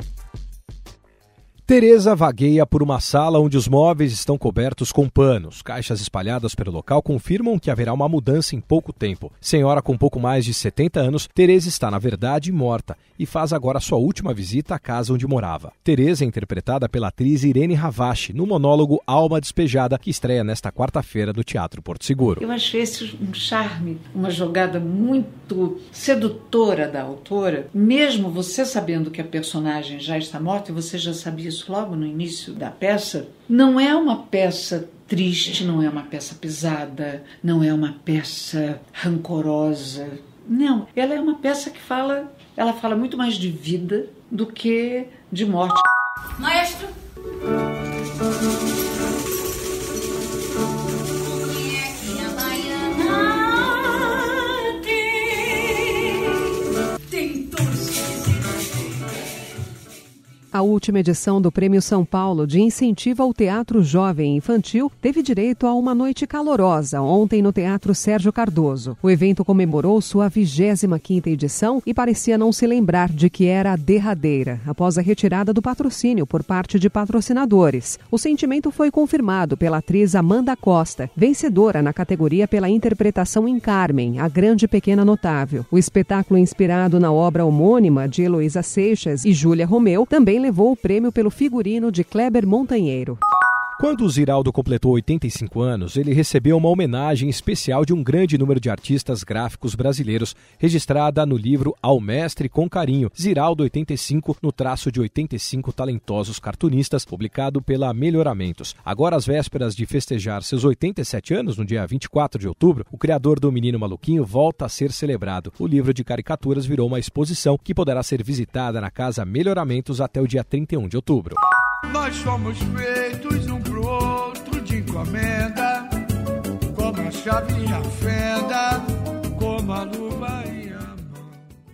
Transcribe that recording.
Tereza vagueia por uma sala onde os móveis estão cobertos com panos. Caixas espalhadas pelo local confirmam que haverá uma mudança em pouco tempo. Senhora com pouco mais de 70 anos, Tereza está, na verdade, morta e faz agora sua última visita à casa onde morava. Tereza é interpretada pela atriz Irene Ravache no monólogo Alma Despejada, que estreia nesta quarta-feira no Teatro Porto Seguro. Eu achei esse um charme, uma jogada muito sedutora da autora, mesmo você sabendo que a personagem já está morta e você já sabia isso logo no início da peça, não é uma peça triste, não é uma peça pesada, não é uma peça rancorosa. Não, ela é uma peça que fala, ela fala muito mais de vida do que de morte. Maestro, A última edição do Prêmio São Paulo de Incentivo ao Teatro Jovem Infantil teve direito a uma noite calorosa ontem no Teatro Sérgio Cardoso. O evento comemorou sua 25ª edição e parecia não se lembrar de que era a derradeira, após a retirada do patrocínio por parte de patrocinadores. O sentimento foi confirmado pela atriz Amanda Costa, vencedora na categoria pela interpretação em Carmen, a grande pequena notável. O espetáculo inspirado na obra homônima de Heloísa Seixas e Júlia Romeu também levou o prêmio pelo figurino de Kleber Montanheiro. Quando o Ziraldo completou 85 anos, ele recebeu uma homenagem especial de um grande número de artistas gráficos brasileiros, registrada no livro Ao Mestre com Carinho, Ziraldo 85, no traço de 85 talentosos cartunistas, publicado pela Melhoramentos. Agora, às vésperas de festejar seus 87 anos, no dia 24 de outubro, o criador do Menino Maluquinho volta a ser celebrado. O livro de caricaturas virou uma exposição que poderá ser visitada na Casa Melhoramentos até o dia 31 de outubro. Nós somos feitos um pro outro de encomenda, como a chave e a fenda, como a mão.